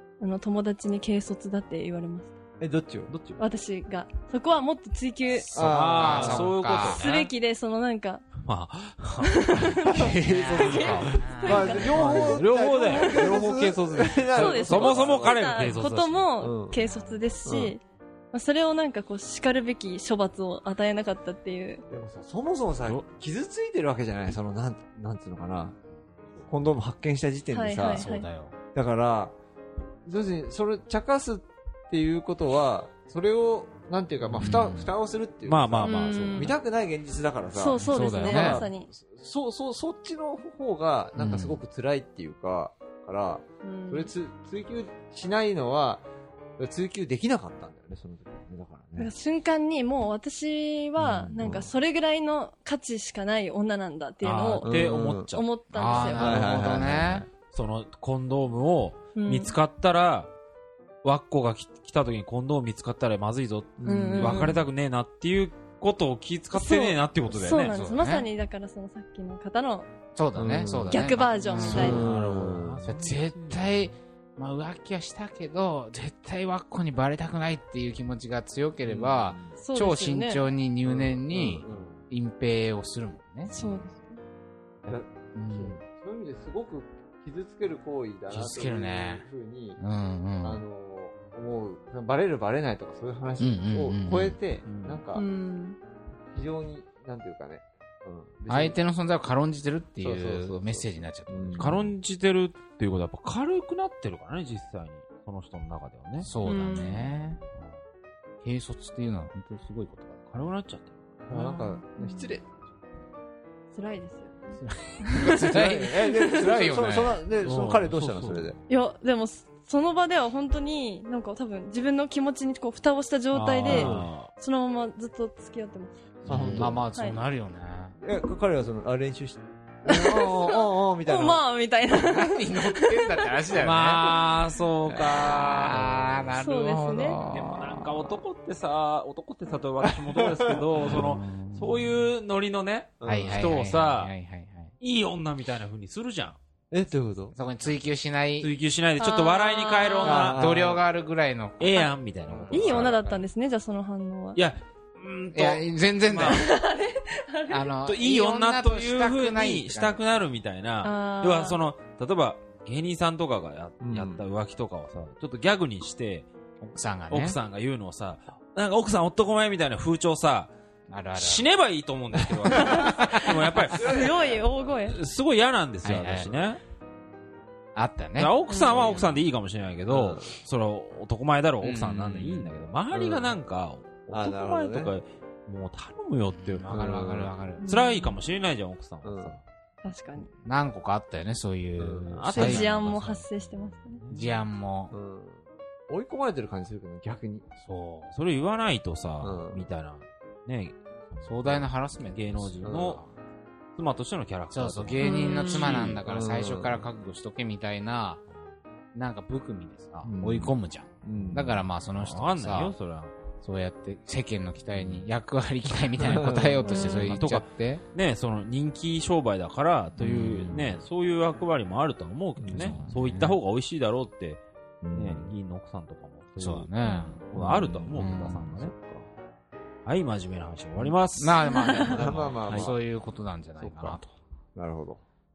あの、友達に軽率だって言われます。え、どっちをどっち私が。そこはもっと追求すあーあーそういうこそっかとねべきで、そのなんか、まあ、まあ、両方、両方 だよ。両方軽率だよ。そうです。そもそも彼が軽率だしことうもん軽率ですうし、まあそれをなんかこう、叱るべき処罰を与えなかったっていう。でもさ、そもそもさど、傷ついてるわけじゃないその、なん、なんつうのかな。コンドーム発見した時点でさ、はいはいそうだよ。だから、要するに、それ、茶化すっていうことは、それを、なんていうか、まあ、蓋、うん蓋をするっていうかまさ。あまあまうあ、んそう見たくない現実だからさ。そうそうですそね、うだよねまさに。そうそう、そっちの方が、なんかすごく辛いっていうか、から、うんそれつ追求しないのは、追求できなかったんだよね、その時はね。だからなんねか。瞬間にもう私は、なんかそれぐらいの価値しかない女なんだっていうのあーをって思っちゃう。思ったんあですよ。ーなるほどね。そのコンドームをうん見つかったら、ワッコがき来た時にコンドーム見つかったらまずいぞ、うんうん別れたくねえなっていうことを気遣ってねえなっていうことだよそうね。なんです。そうだまねさにだからそのさっきの方の、そうだね、うんそうだね。逆バージョンみたいなうんなるほどなじゃあ絶対、まあ浮気はしたけど、絶対ワッコにバレたくないっていう気持ちが強ければ、そう超ですよ慎ね。重に入念にうんうんうん隠蔽をするもんね。そうです。うん。そういう意味ですごく傷つける行為だな傷つとけいるねうふうに、うんうあん。の、思う。バレるバレないとかそういう話を超えてうんうんうんうん、なんかう、ん。非常に、なんていうかね、うん相手の存在を軽んじてるってそうそういそうそううメッセージになっちゃった。うん軽んじてるっていうことはやっぱ軽くなってるからね、実際に。その人の中ではね。そうだね。軽率っていうのは本当にすごいことだ。軽くなっちゃってる。もうなんか、失礼。辛いですよ。辛い え、で辛いよねそそそで、その彼どうしたのそうそそうれで。いや、でも、その場では本当に、なんか多分自分の気持ちにこう蓋をした状態で、あそのままずっと付き合ってます。あ本当まあまあ、そうなるよね。え、彼はその、あ、練習して、ああ、ああ、みたいおな。 まあ、みたいな。何乗ってんだって話だよーね。まあ、そうか。あー、なるほど。そうですね でもなんか男ってさ、男ってさ、と私も そうですけど、その、そういうノリのね、うんはいはいはい人をさはいはいはいはいいい女みたいな風にするじゃん。え、どういうことそこに追求しない追求しないで、ちょっと笑いに変えるあ女ー、度量があるぐらいの。ええやん、みたいなこと。いい女だったんですね、じゃあその反応は。いや、うーんいや、と、全然だよ。あとの、いい女という風にしたくくなるみたいなあ。ー要はその、例えば、芸人さんとかがやうんやった浮気とかをさ、ちょっとギャグにして、奥さんがね。奥さんが言うのをさ、なんか奥さん男前みたいな風潮さ、ん。あるある。死ねばいいと思うんですけ ど、私でもやっぱり、すごい大声。すごい嫌なんですよ、はいはい私ね。あっただねから。奥さんは奥さんでいいかもしれないけうどん、それは男前だろう、奥さんなんでいいんだけど、周りがなんか、うんあ男なるほど前とねか、もう頼むよっていうのわはかるわかるわかる。辛いかもしれないじゃん、奥さんうんはさ。。確かに。何個かあったよね、そういううんあとそうはい事案も発生してましたね。事案もう。ん。追い込まれてる感じするけど、逆に。そう。それ言わないとさう、んみたいな、ね、壮大なハラスメント。芸能人の妻としてのキャラクターそとうか。そう、芸人の妻なんだからうん最初から覚悟しとけみたいな、なんか不気味でさう、ん追い込むじゃん。うんだからまあその人がわかんないさよ、、それは。そうやって世間の期待に役割期待みたいなの答えようとしてうんそれ言っちゃって。ね、その人気商売だからといううんね、そういう役割もあるとは思うけどねう、んそういった方が美味しいだろうって、うんね、議員の奥さんとかも。そうだね。ことあるとは思う、うん福田さんがね。はい、真面目な話終わり ます。まあまあ、でもでもまあまあまあそういうことなんじゃないかなと。なるほど。